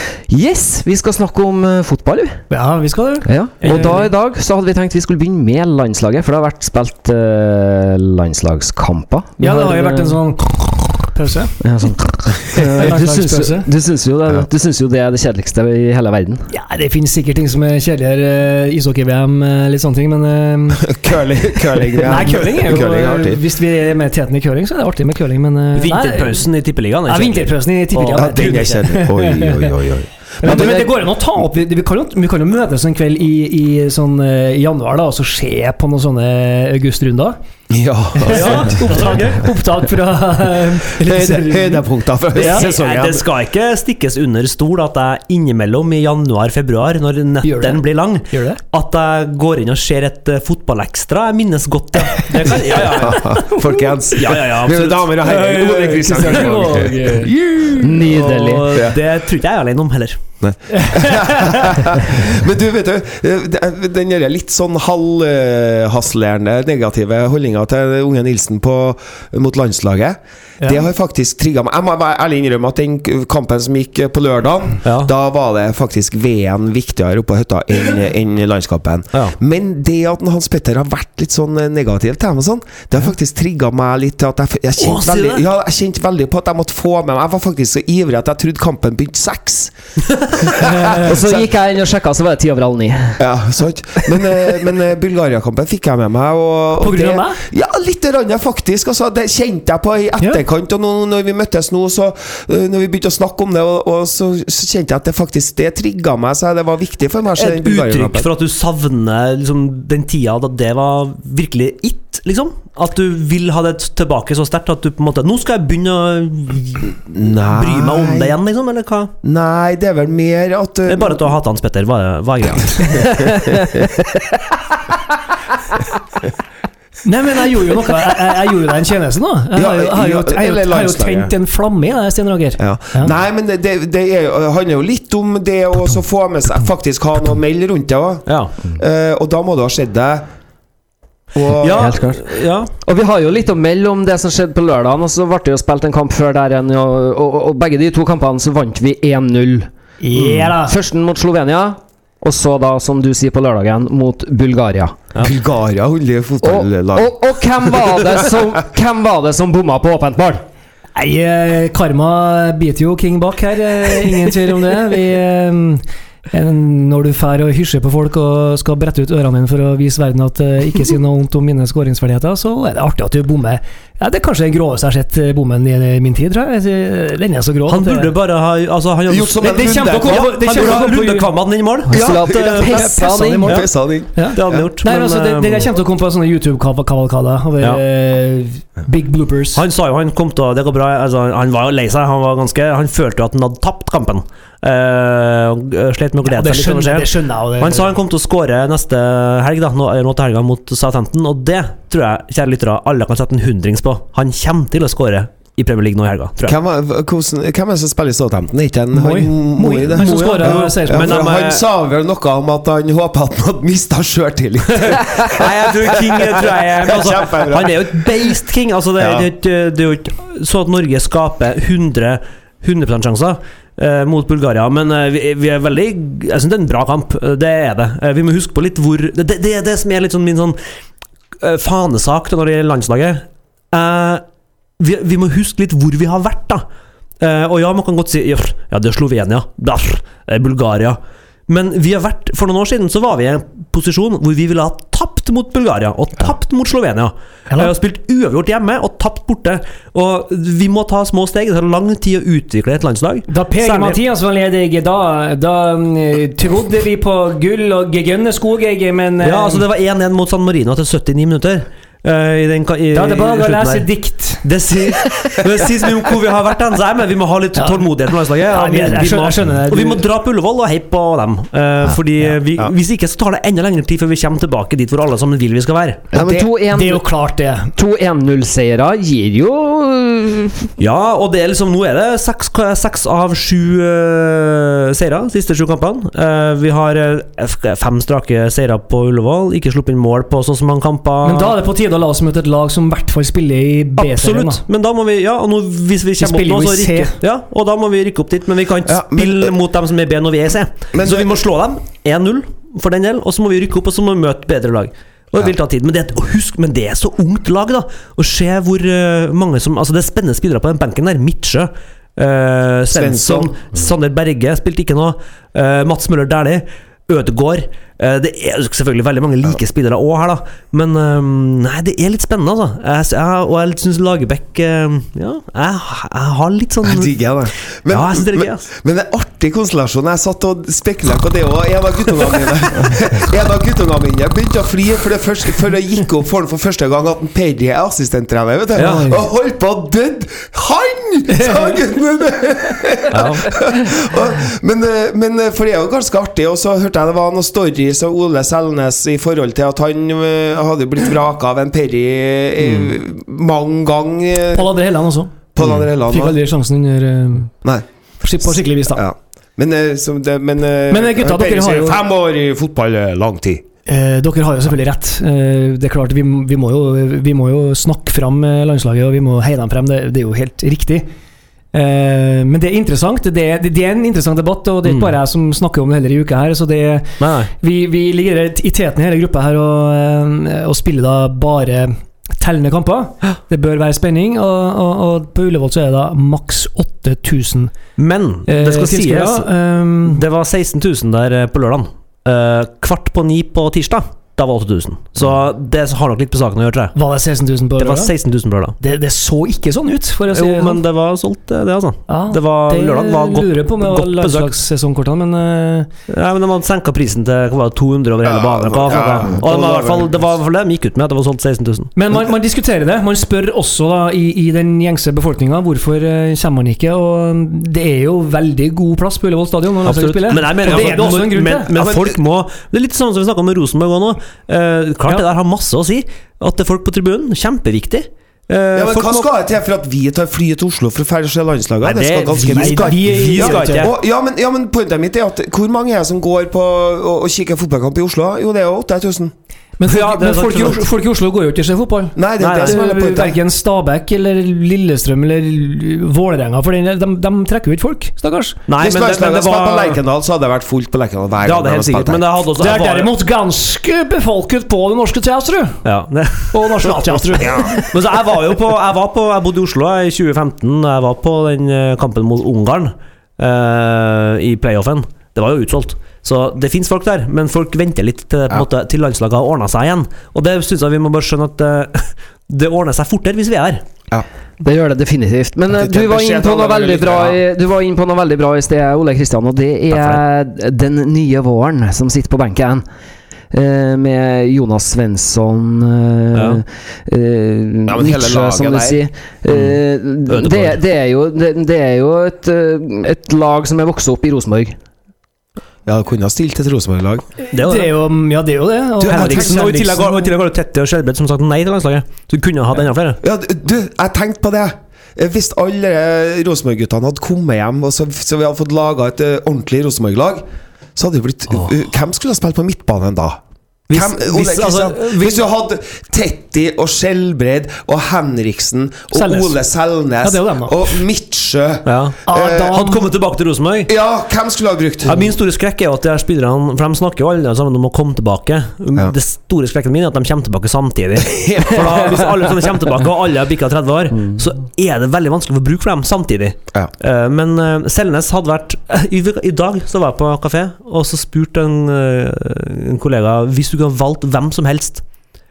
Yes, vi skal snakke om eh, fotball. vi. Ja, vi skal det. Ja. Og da i dag så hadde vi tenkt vi skulle begynne med landslaget, for det har vært spilt eh, landslagskamper. Vi Ja, det har jo vært en eh, sånn pause. ja, sånn. Eh, du syns jo- landslagspause. Du syns jo, det- du syns jo det er det kjedeligste i hele verden. Ja, det finnes sikkert ting som er kjedeligere. eh, Ishockey-VM, eh, litt sånne ting, men eh, Curling, curling Nei, curling er jo eh, Curling er artig. Hvis vi er med teten i curling, så er det artig med curling, men eh, Vinterpausen i Tippeligaen. Nei, ja, vinterpausen i Åh, Ja, tippeligaen. den er kjedelig. Oi, oi, oi. oi. Men, men det går an å ta opp Vi, vi, kan, jo, vi kan jo møtes en kveld i, i, sånn, eh, i januar da, og så se på noen sånne augustrunder. Ja. opptaket. Opptak fra eh, Høyde, Eliteserien. høydepunkter fra Ja. Nei, det sesongen. skal ikke stikkes under stol at jeg innimellom i januar-februar, når Gjør det? netten blir lang, Gjør det? at jeg går inn og ser et eh, fotballekstra. Jeg minnes godt det. det kan, ja, ja, ja. Folkens. Ja, ja, ja, Mine absolutt. damer og herrer. Ole Kristian Gullvåg. Nydelig. Og Ja. det tror ikke jeg er alene om heller. Men du, vet du, det- den der litt sånn halvhaslerende negative holdninga til unge Nilsen på, mot landslaget, Ja. det har faktisk trigga meg. Jeg må være ærlig innrømme at den kampen som gikk eh, på lørdag, Ja. da var det faktisk VM viktigere oppe på hytta enn enn landskampen. Ja. Men det at Hans Petter har vært litt sånn negativ til dem og sånn, det har faktisk trigga meg litt til at jeg, jeg, Å, kjente sier du veldig, det? ja, jeg kjente veldig på at jeg måtte få med meg Jeg var faktisk så ivrig at jeg trodde kampen begynte seks. Og så gikk jeg inn og sjekka, så var det ti over halv ni. Ja, sant. Men, eh, men eh, Bulgaria-kampen fikk jeg med meg. Og, og På grunn av det- meg? Ja, litt rann, ja, faktisk. Altså, det kjente jeg på i etterkant. Og nå, når vi møttes nå, så eh, Når vi begynte å snakke om det, og, og så, så kjente jeg at det faktisk Det trigga meg, så det var viktig for meg. Så Et uttrykk for at du savner liksom, den tida da det var virkelig it, liksom? At du vil ha det tilbake så sterkt at du på en måte Nå skal jeg begynne å Nei. bry meg om det igjen, liksom? Eller hva? Nei, det er vel mer at eh, Det er bare at du har hatt Hans Petter. Hva er hva er greia? Nei, men jeg gjorde jo noe. Jeg, jeg, jeg gjorde deg en tjeneste nå. Jeg Ja, har jo, jeg har jo, jeg har jo, eller jeg har jo landslaget. tent en flamme i deg, Sten Roger. ja. Nei, men det, det, det er, jo- handler jo litt om det å også få med seg Faktisk ha noe meld rundt det òg. Ja. og da må det ha skjedd deg. Og Ja, Helt klart. ja. Og vi har jo litt å melde om det som skjedde på lørdagen. Og så ble det jo spilt en kamp før der igjen, og, og, og begge de to kampene så vant vi 1-0. Ja da. Førsten mot Slovenia, og så da, som du sier, på lørdagen mot Bulgaria. Bulgaria holder Og, fotballag. og, og hvem, var det som, hvem var det som bomma på åpent mål? Nei, eh, karma biter jo king bak her. eh, Ingen tvil om det. Vi, eh, en- når du fær og hysjer på folk og skal brette ut ørene dine for å vise verden at eh, ikke si noe vondt om mine skåringsferdigheter, så er det artig at du bommer. Ja, det er kanskje den groveste jeg har sett eh, bommen i min tid, tror jeg. Den er så grov. Han at det- burde bare ha altså, han, Gjort som en det, det kommer til å komme runde. Det Han kommer burde til å ha komme rundekvammen inn i mål. eh, Ja, Slapp det- det- pessa pessa han inn. i mål. Ja. Pessa han inn. Ja. Det hadde han gjort. Nei, men, altså, det, eh, Dere kommer til å komme på sånne YouTube-kavalkader over Ja. eh, big bloopers. han sa jo han kom til å Det går bra. Altså, han var jo lei seg. Han, var ganske, han følte jo at han hadde tapt kampen. Eh, og, eh, slet med å Ja, glede det, seg litt. over skjønner, det seieren. skjønner jeg. og det- Han sa han kom til å skåre neste helg, da nå, eller nå til helga mot Southampton. Og det tror jeg, kjære lyttere, alle kan sette en hundrings på. Han kommer til å skåre i Premier League nå i helga, tror jeg. Hvem, er- hvordan, hvem er det som spiller i Southampton? Er Ikke en Moi. Moi, det? han som Moi, skårer ja. og sier- ja, Men for de er- Han sa vel noe om at han håpa at han hadde mista sjøltillit. Nei, jeg tror King jeg tror jeg, men altså, Kjempebra. Han er jo et beist king. Altså, det, Ja. det, er jo ikke- det er jo ikke så at Norge skaper 100, 100 sjanser eh, mot Bulgaria, men eh, vi, vi er veldig Jeg syns det er en bra kamp. eh, Det er det. Eh, vi må huske på litt hvor Det, det, det er det som er litt sånn min sånn eh, fanesak da, når det gjelder landslaget. Eh, vi, vi må huske litt hvor vi har vært, da. Eh, og ja, man kan godt si «Jøff, Ja, det er Slovenia. Daff, det er Bulgaria. Men vi har vært, for noen år siden så var vi i en posisjon hvor vi ville ha tapt mot Bulgaria og tapt mot Slovenia. Ja Vi da. har spilt uavgjort hjemme og tapt borte. Og vi må ta små steg. Det tar lang tid å utvikle et landslag. Da Per Særlig- Mathias var ledig, da, da mm, trodde vi på gull og gegønneskog, jeg, men eh, altså, Ja, altså Det var 1-1 mot San Marino etter 79 minutter. eh, i den, ka- i, da er det i bare å slutten lese der. dikt. Det sier, det sier så mye om hvor vi har vært hen, så jeg mener vi må ha litt tålmodighet med landslaget. Ja, og vi- jeg- jeg vi må- skjønner- jeg skjønner det. Og vi må Du- dra på Ullevål og heie på dem. eh, Fordi vi, ja. Hvis ikke så tar det enda lengre tid før vi kommer tilbake dit hvor alle sammen vil vi skal være. Ja, men Det- Det er jo 2-1 klart, det. 2-1-0-seiere gir jo Ja, og det er liksom, nå er det seks, seks av sju uh, seire, siste sju kampene. Eh, vi har eh, f- fem strake seire på Ullevål, ikke sluppet inn mål på sånn som mange kamper. Men da er det på tide å la oss møte et lag som i hvert fall spiller i B-serien. Absolutt, da. men da må vi Ja, og nå, hvis vi kommer spiller opp jo nå, så i C. rykker ja, Og da må vi rykke opp dit, men vi kan ikke Ja, men- spille mot dem som er B når vi er i C. Men så det- vi må slå dem 1-0 for den del, og så må vi rykke opp, og så må vi møte bedre lag. Og det vil ta tid, men det, er et- og husk, men det er så ungt lag, da. Å se hvor eh, mange som Altså, det er spennende spillere på den benken der. Midtsjø. eh, Svensson. Svensson. Sander Berge spilte ikke noe. eh, Mats Møller Dæhlie. Ødegård. eh, det er jo selvfølgelig veldig mange like spillere òg her, da. Men eh, nei, det er litt spennende, altså. Jeg, s- jeg, og jeg syns Lagerbäck eh, Ja, jeg, jeg har litt sånn Jeg digger det. Men, Ja, jeg synes det er gøy, men, ass. men det er artig konstellasjon. Jeg satt og spekulerte på det òg. En av guttungene mine En av guttungene mine begynte å flire for det første, før det gikk opp for ham for første gang at en Perry er assistenttrener. vet du. Ja. Og holdt på å dø! Han! sa gutten. ja. Og- men, eh, men eh, for det er jo ganske artig, og så hørte jeg det var noen stories av Ole Selnes i forhold til at han eh, hadde blitt vraka av en Perry eh, mange ganger. Pål André Helland også. På den andre Fikk landet. aldri sjansen under eh, Nei. skik- På skikkelig vis, da. Ja. Men, eh, som det, men, eh, Men, eh, gutta, Per dere har sier jo- Fem år i fotball er lang tid. Eh, dere har jo selvfølgelig rett. Eh, det er klart, vi, m- vi, må jo, vi må jo snakke fram eh, landslaget, og vi må heie dem frem. Det, det er jo helt riktig. Eh, men det er interessant. Det, det, det er en interessant debatt, og det er Mm. ikke bare jeg som snakker om det heller i uka her. Så det, Nei, nei. vi, vi ligger i teten i hele gruppa her og, eh, og spiller da bare tellende kamper. Det bør være spenning, og, og, og på Ullevål så er det da maks 8000 Men eh, det skal tilskuere. sies, Eh, det var 16 000 der eh, på lørdag. kvart på ni på tirsdag, da var 8000. Så det har nok litt på saken å gjøre, tror jeg. var det 16 000 på Det var lørdag? 16 000 Mm. på lørdag. Det, det så ikke sånn ut, for å si Jo, det men sånn. det var solgt, eh, det, altså. Ja. Det var, lørdag var Det godt, lurer jeg på om det var godt besøkt. landslagssesongkortene, men eh, Ja, men De hadde senka prisen til hva var det, 200 over Ja, hele banen. Hva, ja, ja. Og det var, i hvert fall, det var i hvert fall det de gikk ut med, at det var solgt 16 000. Men man, man diskuterer det. Man spør også da, i, i den gjengse befolkninga hvorfor eh, kommer man ikke. Og det er jo veldig god plass på Ullevål stadion. når landslaget Absolutt. spiller. Men jeg mener og det altså, er det også en grunn men, til. men Ja, men- folk må Det er litt sånn som vi snakka med Rosenborg òg nå. Eh, klart Ja. det der har masse å si. At det er folk på tribunen. Kjempeviktig. Eh, Ja, men folk Hva må- skal det til for at vi tar flyet til Oslo for å ferdig se landslaget? Nei, Det skal det- ganske vi det skal- skal- vi Ja, skal ikke. og- Ja, men, ja, men pointet mitt er at hvor mange er det som går på og, og kikker fotballkamp i Oslo? Jo, det er jo 8000. Men, folk, Ja, det er men folk, i sant. Os- folk i Oslo går jo ikke til å se fotball. Nei, det er Nei, det som er pointet. Verken Stabæk eller Lillestrøm eller Vålerenga. For den- de, de trekker jo ikke folk, stakkars. Nei, Hvis men det, men landslaget det hadde spilt på var Lerkendal, så hadde det vært fullt på Lerkendal hver det hadde helt de sikkert, spilte men det hadde også Det er var- derimot ganske befolket på det norske teatret ja, det. og Nationaltheatret. Men så jeg var jo på Jeg, var på, jeg bodde i Oslo jeg, i 2015. Jeg var på den eh, kampen mot Ungarn eh, i playoffen. Det var jo utsolgt. Så det fins folk der, men folk venter litt til, det på en Ja. måte, til landslaget har ordna seg igjen. Og det syns jeg vi må bare skjønne at eh, det ordner seg fortere hvis vi er her. Det gjør det definitivt. Men eh, Det- du det var beskjed inne på til noe alle veldig bra i, lytterne. Du var inne på noe veldig bra i sted, Ole Kristian, og det er den nye våren som sitter på benken. eh, Med Jonas Svensson Ja. eh, eh, Ja, men hele Nietzsche, som du laget der. sier. Eh, det, det er jo, det, det er jo et, eh, et lag som er vokst opp i Rosenborg. Ja, det kunne ha stilt et Rosenborg-lag. Det er jo det. jo, ja, det er jo det. Og Du, jeg Henriksen, og I tillegg har- og i Henriksen- tillegg har jo Tette og Skjelbred som sagt nei til landslaget. Så du kunne ha hatt enda flere. Ja, du, du, jeg tenkte på det. Eh, Hvis alle eh, Rosenborg-guttene hadde kommet hjem, og så, så vi hadde fått laga et eh, ordentlig Rosenborg-lag, så hadde det blitt eh, Hvem skulle ha spilt på midtbanen da? Hvis- Hvem, Ole hvis- altså, Kristian, hvis du hadde Tetti og Skjelbred og Henriksen og Selnes. Ole Ja, Selnes det er jo dem, da. og Midtsjø Ja. Ah, da- Eh, Hadde kommet tilbake til Rosenborg. Ja, hvem skulle ha brukt? Ja, min store skrekk er jo at de her spillerne For de snakker jo alle sammen om å komme tilbake. Ja. Det store skrekken min er at de kommer tilbake samtidig. For da, Hvis alle sammen kommer tilbake, og alle har bikka 30 år, Mm. så er det veldig vanskelig å få bruk for dem samtidig. Ja. Eh, Men eh, Selnes hadde vært I, I dag så var jeg på kafé, og så spurte en, eh, en kollega Hvis du kunne ha valgt hvem som helst